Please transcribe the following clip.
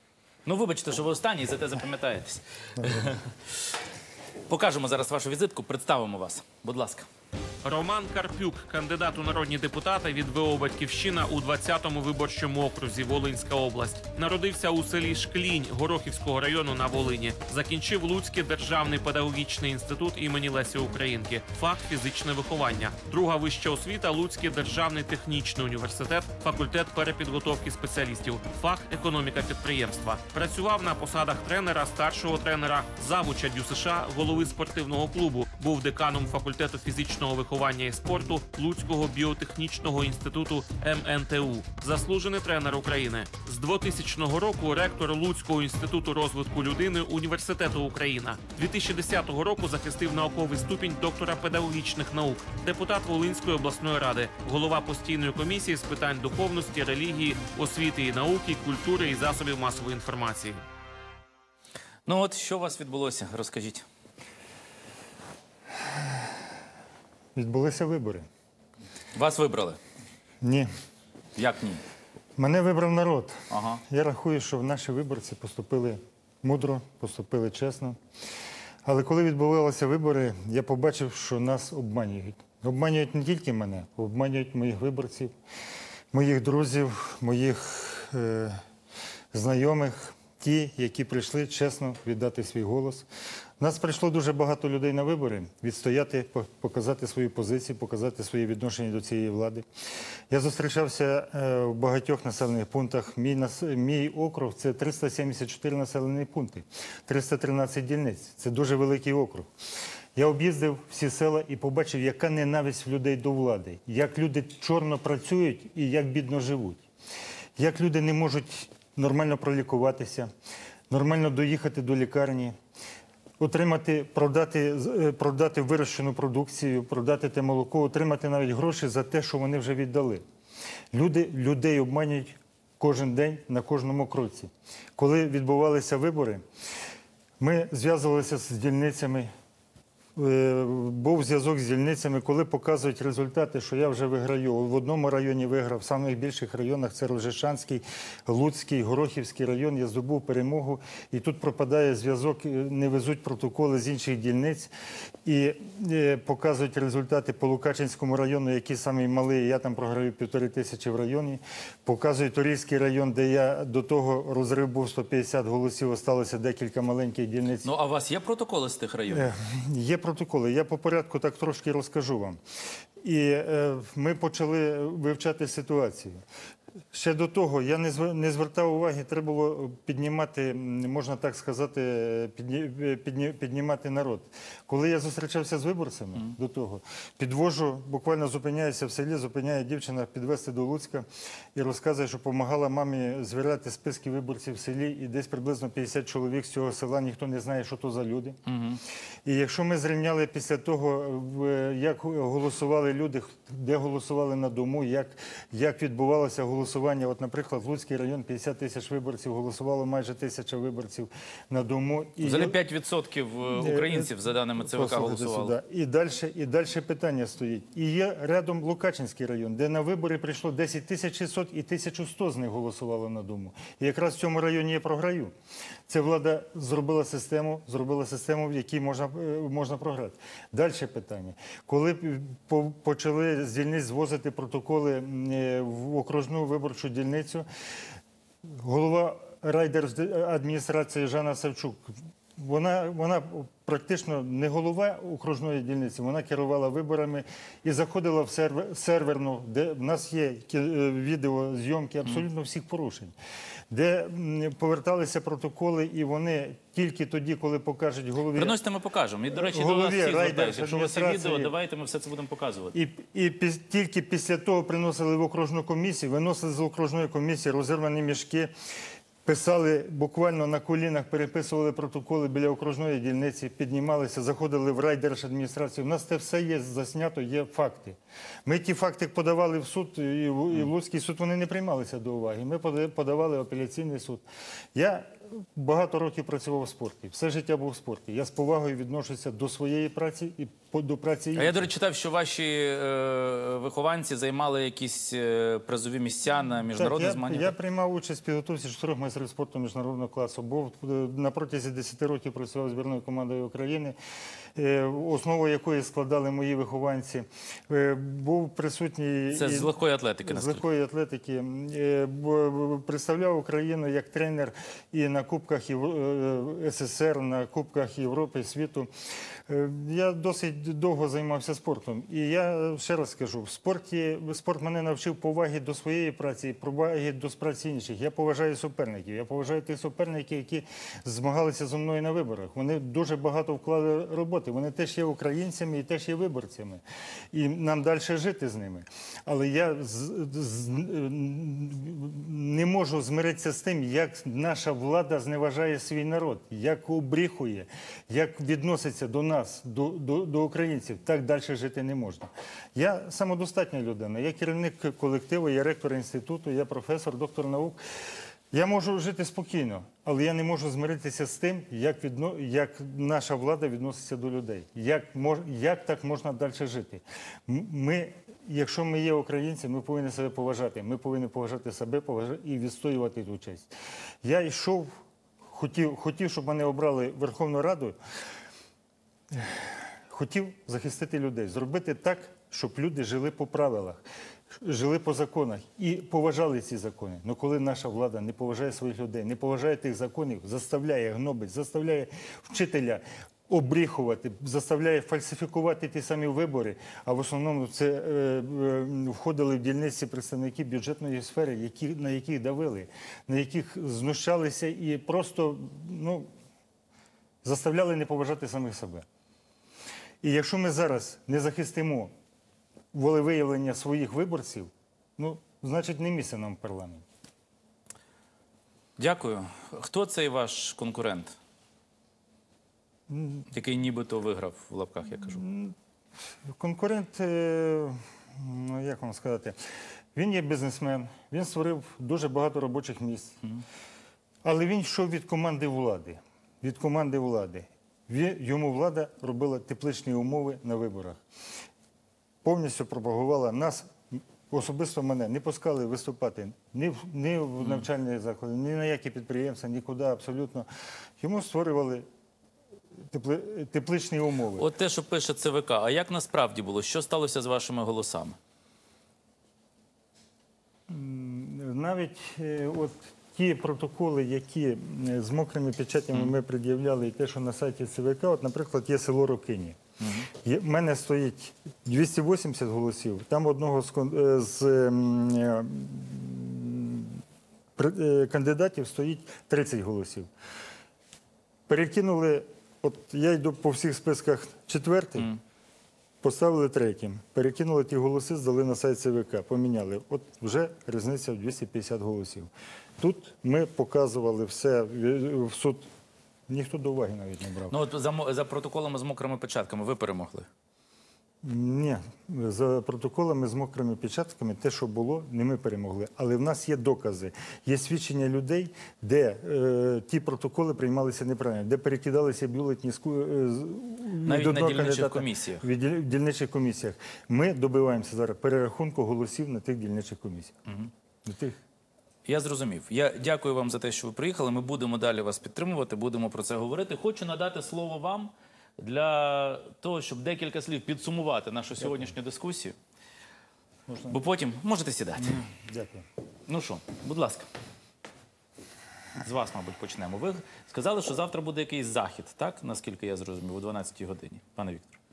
Ну, вибачте, що ви останній, зате запам'ятаєтесь. Покажемо зараз вашу візитку, представимо вас. Будь ласка. Роман Карпюк, кандидат у народні депутати від ВО Батьківщина у 20-му виборчому окрузі Волинська область. Народився у селі Шклінь Горохівського району на Волині. Закінчив Луцький державний педагогічний інститут імені Лесі Українки, фах фізичне виховання. Друга вища освіта Луцький державний технічний університет, факультет перепідготовки спеціалістів, фах економіка підприємства. Працював на посадах тренера, старшого тренера, завуча ДЮСШ, голови спортивного клубу. Був деканом факультету фізичного виховання і спорту Луцького біотехнічного інституту МНТУ, заслужений тренер України. З 2000 року ректор Луцького інституту розвитку людини Університету Україна. 2010 року захистив науковий ступінь доктора педагогічних наук, депутат Волинської обласної ради, голова постійної комісії з питань духовності, релігії, освіти і науки, культури і засобів масової інформації. Ну от що у вас відбулося? Розкажіть. Відбулися вибори. Вас вибрали. Ні. Як ні? Мене вибрав народ. Ага. Я рахую, що наші виборці поступили мудро, поступили чесно. Але коли відбувалися вибори, я побачив, що нас обманюють. Обманюють не тільки мене, обманюють моїх виборців, моїх друзів, моїх е, знайомих, ті, які прийшли чесно віддати свій голос. Нас прийшло дуже багато людей на вибори відстояти, показати свою позицію, показати своє відношення до цієї влади. Я зустрічався е, в багатьох населених пунктах. Мій, нас- мій округ це 374 населені пункти, 313 дільниць. Це дуже великий округ. Я об'їздив всі села і побачив, яка ненависть людей до влади, як люди чорно працюють і як бідно живуть як люди не можуть нормально пролікуватися, нормально доїхати до лікарні. Отримати, продати, е, продати вирощену продукцію, продати те молоко, отримати навіть гроші за те, що вони вже віддали. Люди, людей обманюють кожен день на кожному кроці. Коли відбувалися вибори, ми зв'язувалися з дільницями. Е, Був зв'язок з дільницями, коли показують результати, що я вже виграю. В одному районі виграв, в самих більших районах це Рожешанський, Луцький, Горохівський район. Я здобув перемогу. І тут пропадає зв'язок, е, не везуть протоколи з інших дільниць і е, показують результати по Лукачинському району, який самий малий. Я там програю півтори тисячі в районі. Показують Торійський район, де я до того розрив був 150 голосів, осталося декілька маленьких дільниць. Ну а у вас є протоколи з тих районів? Є протоколи. Я по порядку так трошки розкажу вам. І е, ми почали вивчати ситуацію. Ще до того я не звертав уваги, треба було піднімати, можна так сказати, підні- підні- піднімати народ. Коли я зустрічався з виборцями до того, підвожу, буквально зупиняюся в селі, зупиняє дівчина підвести до Луцька і розказує, що допомагала мамі звіряти списки виборців в селі, і десь приблизно 50 чоловік з цього села ніхто не знає, що то за люди. І якщо ми зрівняли після того, як голосували люди, де голосували на дому, як, як відбувалося голосування, от, наприклад, Луцький район 50 тисяч виборців, голосувало майже тисяча виборців на дому. І Взагалі 5% українців, за даними ЦВК, голосували. сюди. І далі, і далі питання стоїть. І є рядом Лукачинський район, де на вибори прийшло 10 тисяч 600 і 1100 з них голосувало на дому. І якраз в цьому районі я програю. Це влада зробила систему, зробила систему, в якій можна, е, можна програти. Далі питання. Коли почали з дільниць звозити протоколи е, в окружну виборчу дільницю, голова райдержадміністрації Жанна Савчук. Вона, вона практично не голова окружної дільниці, вона керувала виборами і заходила в сервер, серверну, де в нас є е, відеозйомки абсолютно всіх порушень, де поверталися протоколи, і вони тільки тоді, коли покажуть голові. Приносите, ми покажемо. І, до речі, до Голові вас всі звертаються. Якщо у вас є відео, давайте ми все це будемо показувати. І, і піс- тільки після того приносили в окружну комісію, виносили з окружної комісії розірвані мішки, писали буквально на колінах, переписували протоколи біля окружної дільниці, піднімалися, заходили в райдержадміністрацію. У нас це все є заснято, є факти. Ми ті факти подавали в суд, і в, Луцький суд вони не приймалися до уваги. Ми подавали апеляційний суд. Я багато років працював в спорті, все життя був в спорті. Я з повагою відношуся до своєї праці і до праці А я, до речі, читав, що ваші е, вихованці займали якісь е, призові місця на міжнародних так, змаганнях. я, я приймав участь в підготовці чотирьох майстрів спорту міжнародного класу. Був е, на протязі 10 років працював збірною командою України, основу якої складали мої вихованці. Е, Був присутній Це і- з легкої атлетики, з легкої атлетики. Е, Представляв Україну як тренер і на Кубках е, СССР, на Кубках Європи світу. Е, Я досить довго займався спортом. І я ще раз скажу: в спорті спорт мене навчив поваги до своєї праці, поваги до праці інших. Я поважаю суперників. Я поважаю тих суперників, які змагалися зі мною на виборах. Вони дуже багато вклали роботи. Вони теж є українцями і теж є виборцями. І нам далі жити з ними. Але я не можу змиритися з тим, як наша влада зневажає свій народ, як обріхує, як відноситься до нас, до, до, до українців. Так далі жити не можна. Я самодостатня людина, я керівник колективу, я ректор інституту, я професор, доктор наук. Я можу жити спокійно, але я не можу змиритися з тим, як, відно, як наша влада відноситься до людей. Як, мож, як так можна далі жити? Ми, якщо ми є українці, ми повинні себе поважати. Ми повинні поважати себе поважати і відстоювати ту честь. Я йшов, хотів, хотів, щоб мене обрали Верховною Радою, хотів захистити людей, зробити так, щоб люди жили по правилах, жили по законах і поважали ці закони. Ну коли наша влада не поважає своїх людей, не поважає тих законів, заставляє гнобить, заставляє вчителя. Обріхувати, заставляє фальсифікувати ті самі вибори. А в основному це е, е, входили в дільниці представники бюджетної сфери, які, на яких давили, на яких знущалися і просто ну, заставляли не поважати самих себе. І якщо ми зараз не захистимо волевиявлення своїх виборців, ну, значить, не місце нам в парламенті. Дякую. Хто цей ваш конкурент? який нібито виграв в лапках, я кажу. Конкурент, е, ну як вам сказати, він є бізнесмен, він створив дуже багато робочих місць. Але він йшов від команди влади. Від команди влади. Йому влада робила тепличні умови на виборах. Повністю пропагувала нас, особисто мене, не пускали виступати ні в, ні в навчальні заклади, ні на які підприємства, нікуди абсолютно. Йому створювали тепли, тепличні умови. От те, що пише ЦВК, а як насправді було? Що сталося з вашими голосами? Навіть е, от ті протоколи, які з мокрими печатями ми пред'являли, і те, що на сайті ЦВК, от, наприклад, є село Рокині. В мене стоїть 280 голосів, там одного з, е, з е, е, кандидатів стоїть 30 голосів. Перекинули, от я йду по всіх списках четвертий, Поставили третім, перекинули ті голоси, здали на сайт ЦВК, поміняли. От вже різниця в 250 голосів. Тут ми показували все в суд. Ніхто до уваги навіть не брав. Ну от за, за протоколами з мокрими печатками ви перемогли. Ні, за протоколами з мокрими печатками, те, що було, не ми перемогли. Але в нас є докази, є свідчення людей, де е, ті протоколи приймалися неправильно, де перекидалися бюлетні з е, Навіть на дільничих кандидата комісіях. В дільничих комісіях. Ми добиваємося зараз перерахунку голосів на тих дільничих комісіях. На тих Я зрозумів. Я дякую вам за те, що ви приїхали. Ми будемо далі вас підтримувати, будемо про це говорити. Хочу надати слово вам для того, щоб декілька слів підсумувати нашу сьогоднішню дискусію. Бо потім можете сідати. Дякую. Ну що, будь ласка. З вас, мабуть, почнемо. Ви сказали, що завтра буде якийсь захід, так? Наскільки я зрозумів, о 12-й годині. Пане Віктор.